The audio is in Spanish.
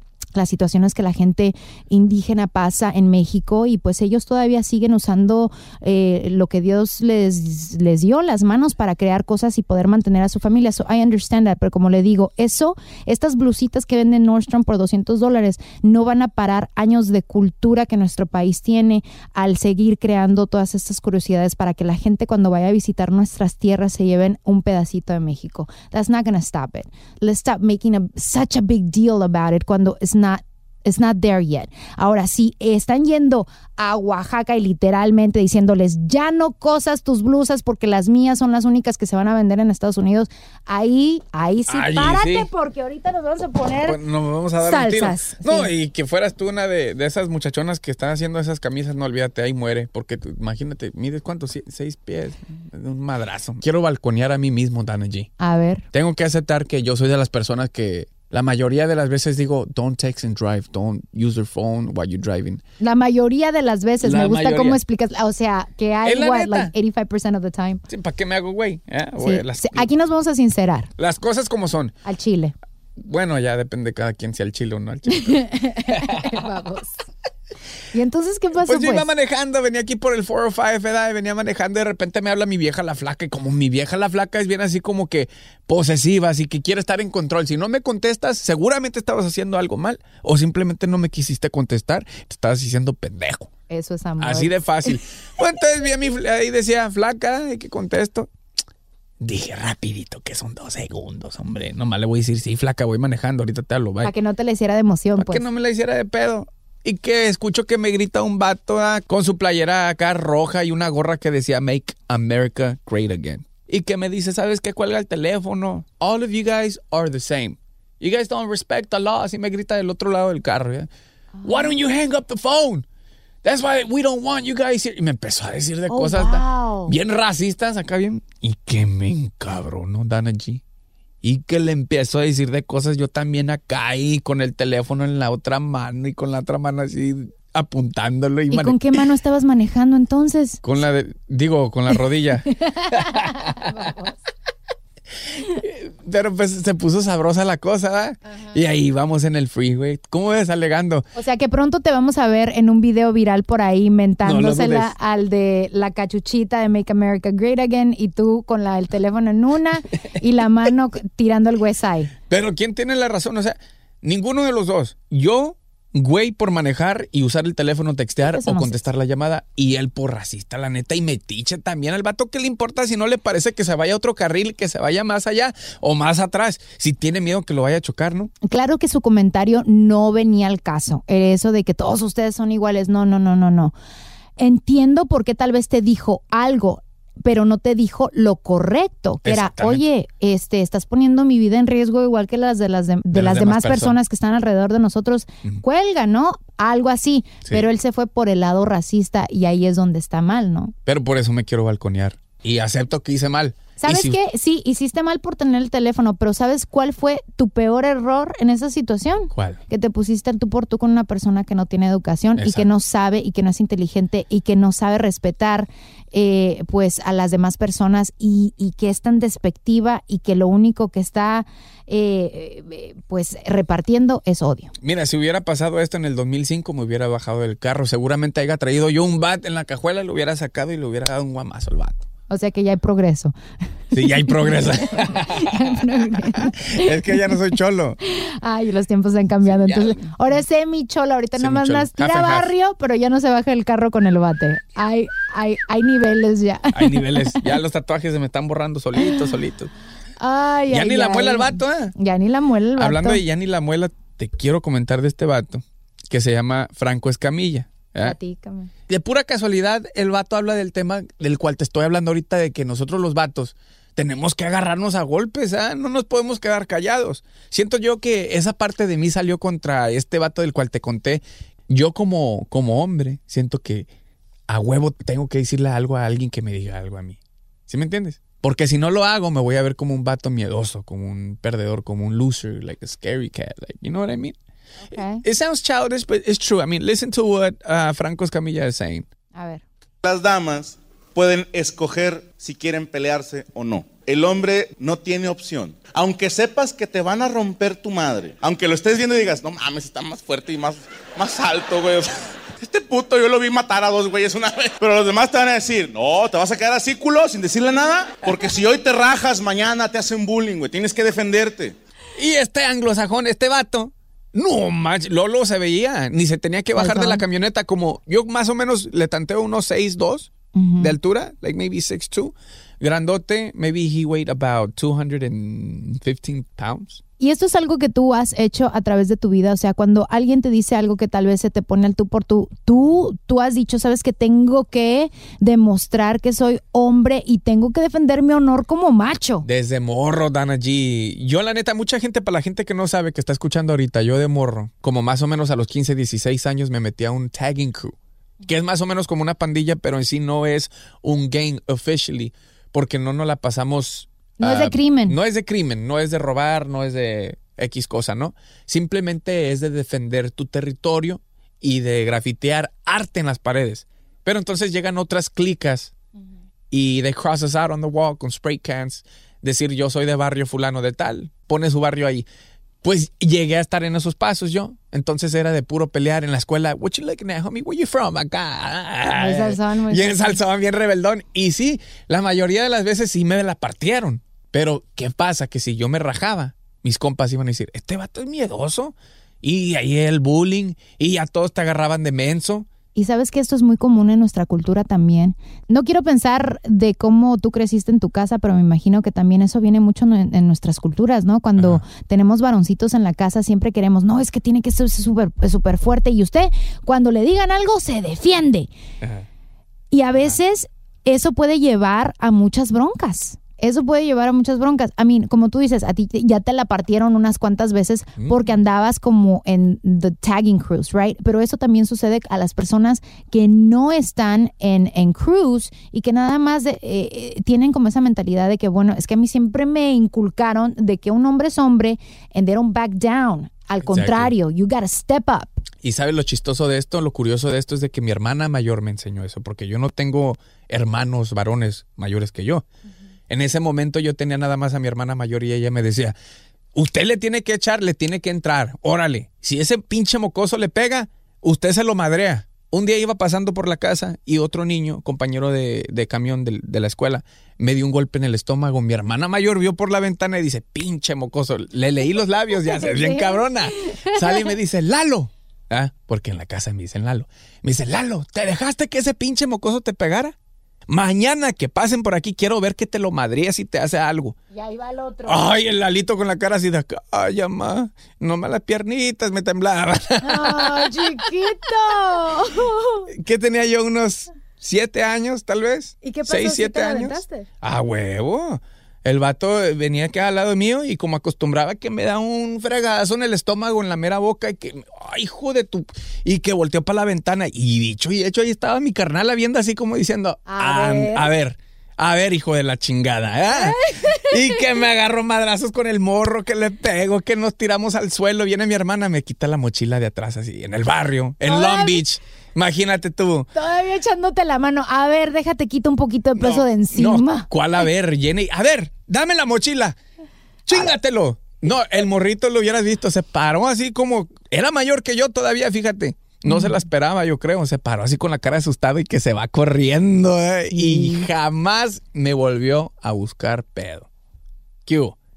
las situaciones que la gente indígena pasa en México y pues ellos todavía siguen usando eh, lo que Dios les, les dio, las manos para crear cosas y poder mantener a su familia. So I understand that, pero como le digo, eso, estas blusitas que venden Nordstrom por 200 dólares no van a parar años de cultura que nuestro país tiene al seguir creando todas estas curiosidades para que la gente cuando vaya a visitar nuestras tierras se lleven un pedacito de México. That's not gonna stop it. Let's stop making a, such a big deal about it cuando it's not It's not there yet. Ahora, si están yendo a Oaxaca y literalmente diciéndoles, ya no cosas tus blusas porque las mías son las únicas que se van a vender en Estados Unidos, ahí, ahí sí, Allí párate sí. porque ahorita nos vamos a poner Pues nos vamos a dar un tiro. salsas. No, Sí. y que fueras tú una de, de esas muchachonas que están haciendo esas camisas, no olvídate, ahí muere. Porque tú- imagínate, mides cuánto, Sie- seis pies, un madrazo. Quiero balconear a mí mismo, Dana G. A ver. Tengo que aceptar que yo soy de las personas que la mayoría de las veces digo, don't text and drive, don't use your phone while you're driving. La mayoría de las veces, La me gusta mayoría. cómo explicas, o sea, que hay, what, like 85% of the time. Sí, ¿Para qué me hago güey? ¿Eh? Sí, Las, sí, Aquí nos vamos a sincerar, las cosas como son. al chile. Bueno, ya depende de cada quien, si al chile o no al chile. Vamos. ¿Y entonces qué pasó? Pues yo iba pues? manejando, venía aquí por el 405, ¿verdad? Y venía manejando y de repente me habla mi vieja la flaca. Y como mi vieja la flaca es bien así como que posesiva, así que quiere estar en control. Si no me contestas, seguramente estabas haciendo algo mal. O simplemente no me quisiste contestar, te estabas diciendo pendejo. Eso es amor. Así de fácil. Entonces vi a mi, ahí decía, flaca, ¿y qué contesto? Dije rapidito que son dos segundos, hombre. Nomás le voy a decir, sí, flaca, voy manejando, ahorita te hablo, bye. Para que no te le hiciera de emoción, Para pues. que no me la hiciera de pedo. Y que escucho que me grita un vato ah, con su playera acá roja y una gorra que decía Make America Great Again. Y que me dice, ¿sabes qué? Cuelga el teléfono. All of you guys are the same. You guys don't respect the law. Así me grita del otro lado del carro. ¿ya? Why don't you hang up the phone? That's why we don't want you guys here. Y me empezó a decir de Oh, cosas wow. bien racistas acá bien. Y que me encabronó Dana G. Y que le empiezo a decir de cosas yo también acá y con el teléfono en la otra mano y con la otra mano así apuntándolo y, ¿Y con qué mano estabas manejando entonces? con la de- digo con la rodilla. Pero pues se puso sabrosa la cosa, ¿verdad? Y ahí vamos en el freeway. ¿Cómo ves alegando? O sea que pronto te vamos a ver en un video viral por ahí inventándosela dudes. al de la cachuchita de Make America Great Again y tú con la, el teléfono en una y la mano tirando el West Side. Pero ¿quién tiene la razón? O sea, ninguno de los dos. Yo, güey, por manejar y usar el teléfono, textear o contestar la llamada. Y él por racista, la neta, y metiche también. Al vato, ¿qué le importa si no le parece que se vaya a otro carril, que se vaya más allá o más atrás? Si tiene miedo que lo vaya a chocar, ¿no? Claro que su comentario no venía al caso. Eso de que todos ustedes son iguales. No, no, no, no, no. Entiendo por qué tal vez te dijo algo, pero no te dijo lo correcto, que era, oye, este, estás poniendo mi vida en riesgo igual que las de las, de, de De las las demás demás personas que están alrededor de nosotros. Cuelga, ¿no? Algo así. Sí. Pero él se fue por el lado racista y ahí es donde está mal, ¿no? Pero por eso me quiero balconear. Y acepto que hice mal. ¿Sabes si- qué? Sí, hiciste mal por tener el teléfono, pero ¿sabes cuál fue tu peor error en esa situación? ¿Cuál? Que te pusiste tú por tú con una persona que no tiene educación y que no sabe y que no es inteligente y que no sabe respetar eh, pues a las demás personas y, y que es tan despectiva y que lo único que está eh, eh, pues repartiendo es odio. Mira, si hubiera pasado esto en el 2005, me hubiera bajado del carro. Seguramente haya traído yo un bat en la cajuela, lo hubiera sacado y le hubiera dado un guamazo al vato. O sea que ya hay progreso. Sí, ya hay progreso. es que ya no soy cholo. Ay, los tiempos han cambiado. Sí, ya. Entonces, ahora es semi cholo. Ahorita nomás Semi-cholo. más tira half. barrio, pero ya no se baja el carro con el bate. Hay, hay, hay niveles ya. Hay niveles. Ya los tatuajes se me están borrando solitos, solitos. Ay, Ya ay, ni la muela el vato, ¿eh? Ya ni la muela el vato. Hablando de ya ni la muela, te quiero comentar de este vato que se llama Franco Escamilla. ¿Eh? Platícame. De pura casualidad, el vato habla del tema del cual te estoy hablando ahorita, de que nosotros los vatos tenemos que agarrarnos a golpes, ¿ah? no nos podemos quedar callados. Siento yo que esa parte de mí salió contra este vato del cual te conté. Yo como, como hombre, siento que a huevo tengo que decirle algo a alguien que me diga algo a mí. ¿Sí me entiendes? Porque si no lo hago, me voy a ver como un vato miedoso, como un perdedor, como un loser, like a scary cat. Like, you know what I mean? Okay. It sounds childish, but it's true. I mean, listen to what uh, Franco Escamilla is saying. A ver. Las damas pueden escoger si quieren pelearse o no. El hombre no tiene opción. Aunque sepas que te van a romper tu madre, aunque lo estés viendo y digas, no mames, está más fuerte y más, más alto, güey. O sea, este puto yo lo vi matar a dos güeyes una vez. Pero los demás te van a decir, no, te vas a quedar así, culo, sin decirle nada. Porque si hoy te rajas, mañana te hacen bullying, güey. Tienes que defenderte. Y este anglosajón, este vato, no manches, Lolo se veía, ni se tenía que bajar de la camioneta como yo más o menos le tanteo unos 6'2 de altura, like maybe 6'2, grandote, maybe he weighed about 215 pounds. Y esto es algo que tú has hecho a través de tu vida, o sea, cuando alguien te dice algo que tal vez se te pone al tú por tú, tú, tú has dicho, sabes que tengo que demostrar que soy hombre y tengo que defender mi honor como macho. Desde morro, Dana G. Yo, la neta, mucha gente, para la gente que no sabe, que está escuchando ahorita, yo de morro, como más o menos a los 15, 16 años, me metí a un tagging crew, que es más o menos como una pandilla, pero en sí no es un gang officially, porque no nos la pasamos. No es de ah, crimen. No es de crimen, no es de robar, no es de X cosa, ¿no? Simplemente es de defender tu territorio y de grafitear arte en las paredes. Pero entonces llegan otras clicas y they cross us out on the wall con spray cans, decir yo soy de barrio fulano de tal, pone su barrio ahí. Pues llegué a estar en esos pasos yo. Entonces era de puro pelear en la escuela. What you looking at, homie? Where you from? Acá. Muy salsón, muy Bien salsón, bien rebeldón. Y sí, la mayoría de las veces sí me la partieron. Pero, ¿qué pasa? Que si yo me rajaba, mis compas iban a decir, este vato es miedoso. Y ahí el bullying. Y ya todos te agarraban de menso. Y sabes que esto es muy común en nuestra cultura también. No quiero pensar de cómo tú creciste en tu casa, pero me imagino que también eso viene mucho en, en nuestras culturas, ¿no? Cuando tenemos varoncitos en la casa, siempre queremos, no, es que tiene que ser súper súper fuerte. Y usted, cuando le digan algo, se defiende. Y a veces eso puede llevar a muchas broncas. Eso puede llevar a muchas broncas. A mí, como tú dices, a ti ya te la partieron unas cuantas veces porque andabas como en the tagging cruise, right? Pero eso también sucede a las personas que no están en, en cruise y que nada más de- eh, eh, tienen como esa mentalidad de que, bueno, es que a mí siempre me inculcaron de que un hombre es hombre and they don't back down. Al contrario, you gotta step up. Y sabes lo chistoso de esto, lo curioso de esto es de que mi hermana mayor me enseñó eso, porque yo no tengo hermanos varones mayores que yo. En ese momento yo tenía nada más a mi hermana mayor y ella me decía, usted le tiene que echar, le tiene que entrar, órale. Si ese pinche mocoso le pega, usted se lo madrea. Un día iba pasando por la casa y otro niño, compañero de, de camión de, de la escuela, me dio un golpe en el estómago. Mi hermana mayor vio por la ventana y dice, pinche mocoso. Le leí los labios, ya se bien cabrona. Sale y me dice, Lalo. Ah, porque en la casa me dicen Lalo. Me dice, Lalo, ¿te dejaste que ese pinche mocoso te pegara? Mañana que pasen por aquí, quiero ver que te lo madrías y te hace algo. Y ahí va el otro. Ay, el Lalito con la cara así de acá. Ay, mamá, nomás las piernitas me temblaban. ¡Ay, chiquito! ¿Qué tenía yo? Unos siete años, tal vez. ¿Y qué pasó Seis, si siete te la años. aventaste? Ah, huevo. El vato venía acá al lado mío y como acostumbraba que me da un fregazo en el estómago, en la mera boca y que, ay, hijo de tu... Y que volteó para la ventana y dicho y hecho ahí estaba mi carnal viendo así como diciendo, A "Ah, ver". a ver, a ver, hijo de la chingada. ¿eh?". y que me agarró madrazos con el morro, que le pego, que nos tiramos al suelo. Viene mi hermana, me quita la mochila de atrás así, en el barrio, en Long Beach. Imagínate tú. Todavía echándote la mano. A ver, déjate quito un poquito de peso de encima. No, ¿cuál a ver, Jenny? A ver, dame la mochila. Chingatelo. No, el morrito lo hubieras visto, se paró así como. Era mayor que yo todavía, fíjate. No se la esperaba, yo creo. Se paró así con la cara asustada y que se va corriendo. ¿eh? Y jamás me volvió a buscar pedo. ¿Qué hubo?